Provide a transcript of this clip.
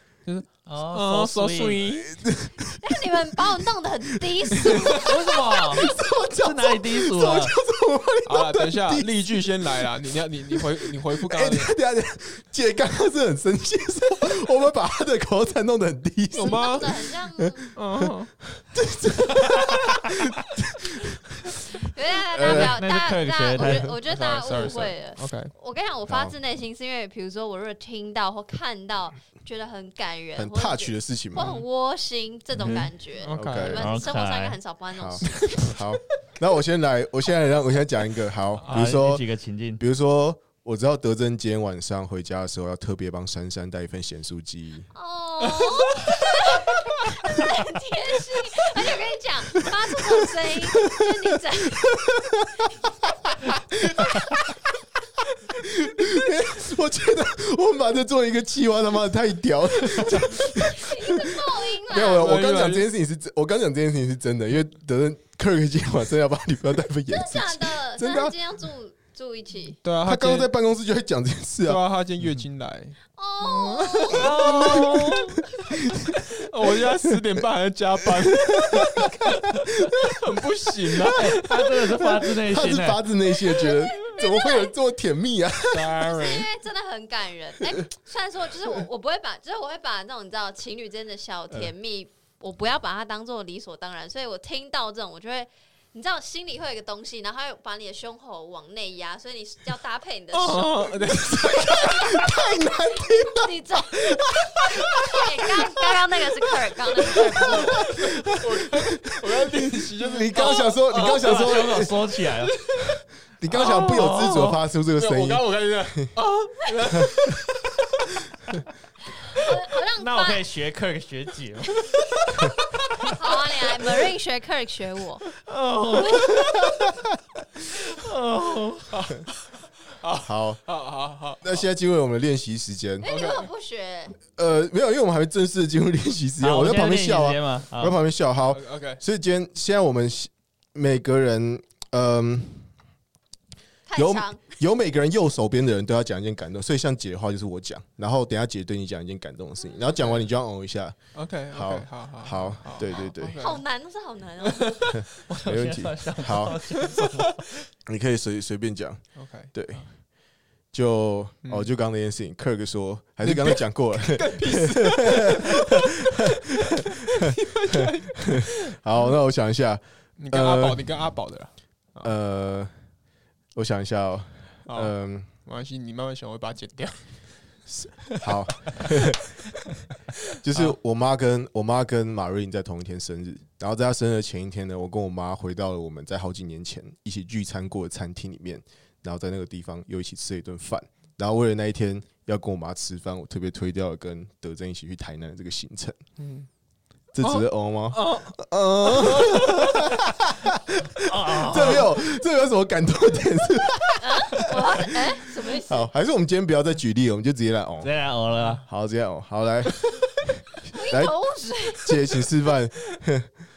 哦，so Oh, sweet，但你们把我弄得很低俗，为 什么？是哪里低俗啊了？ 好了，等一 下，例句先来啦，你你要你你回你回复刚哎，刚等那一个下等一下等一下，姐刚刚是很生气，说我们把她的口头禅弄得很低俗有吗 弄？得很 像。嗯，对啊，大家不要，那是大客人家学的大家，我觉得我觉得大 Sorry, sorry, 家误会了。 OK，我跟你讲，我发自内心是因为，比如说我如果听到或看到，觉得很感人，很或者 touch 的事情或嘛。很窝心这种感觉。嗯 OK OK 你们生活上应该很少发生这种好事。 好，那我先来，我现在让我先讲一个好，比好如说那几个情境，比如说，我知道德珍今天晚上回家的时候要特别帮珊珊带一份咸酥鸡。 哦， 很贴心。而且我跟你讲，发出这种声音，就是你在我觉得我们把这做一个计划，他妈的太屌了！ 噪音没有，啦。没有我刚讲这件事情是真，我刚讲这件事情是真的，因为德珍克尔今天晚上要帮女朋友带份咸 酥鸡。真真的假的？的啊那他今天要住住一起对啊，他刚刚今在天办公室就在讲这件事对啊，啊，他今天月经来，哦。嗯哦哦我现在十点半还在加 班，很不行啊他真的是发自内他是心欸发的。自内心的觉 得，怎么会有这么甜蜜啊？因，Sorry，为真的很感人。哎、虽然说 就是我我不会把，就是我会把那种你知道情侣之间的小甜蜜，我不要把它当做理所当然，所以我听到这种我就会。你知道心里会有一个东西，然后它会把你的胸口往内压，所以你要搭配 你的手，哦，对太难听，你知道？哎刚刚刚那个是科尔，刚刚那个是科尔，我要练习就是哦你刚刚想说，你刚刚想把胸口说，缩起来了，你刚刚想不由自主地发出这个对声我音刚，刚我刚才好像那我可以学 Kirk 学姐吗？好啊，你来 Marine 学科尔学我，好。好好好，那现在进入我们的练习时间，哎、你为什么不学？呃，没有，因为我们还没正式地进入练习时间，好我在旁边笑啊，啊我在旁边笑。好好，，OK，所以今天现在我们每个人，嗯、太有长，有每个人右手边的人都要讲一件感动，所以像姐的话就是我讲，然后等一下姐对你讲一件感动的事情，然后讲完你就要哦一下， OK，好好好好，对对对， OK 好难，是好难哦。没问题我现在想，好，你可以随随便讲， OK，对。就嗯哦，就刚刚那件事情，Kirk 说还是刚刚讲过了， 好，那我想一下，你跟阿宝，呃你跟阿宝的啦，呃，我想一下哦，好，没嗯，关系，你慢慢想，我会把它剪掉。好， 就是我妈跟我妈跟马瑞英在同一天生日，然后在她生日的前一天呢，我跟我妈回到了我们在好几年前一起聚餐过的餐厅里面，然后在那个地方又一起吃了一顿饭。然后为了那一天要跟我妈吃饭，我特别推掉了跟德珍一起去台南的这个行程。嗯，这只是哦吗？哦，哦这没有，这没有什么感动点是吧？我要 是哎，什么意思？好，还是我们今天不要再举例了，我们就直接来哦。这样哦 了，好，这样哦，好来，来口水，姐，请示范。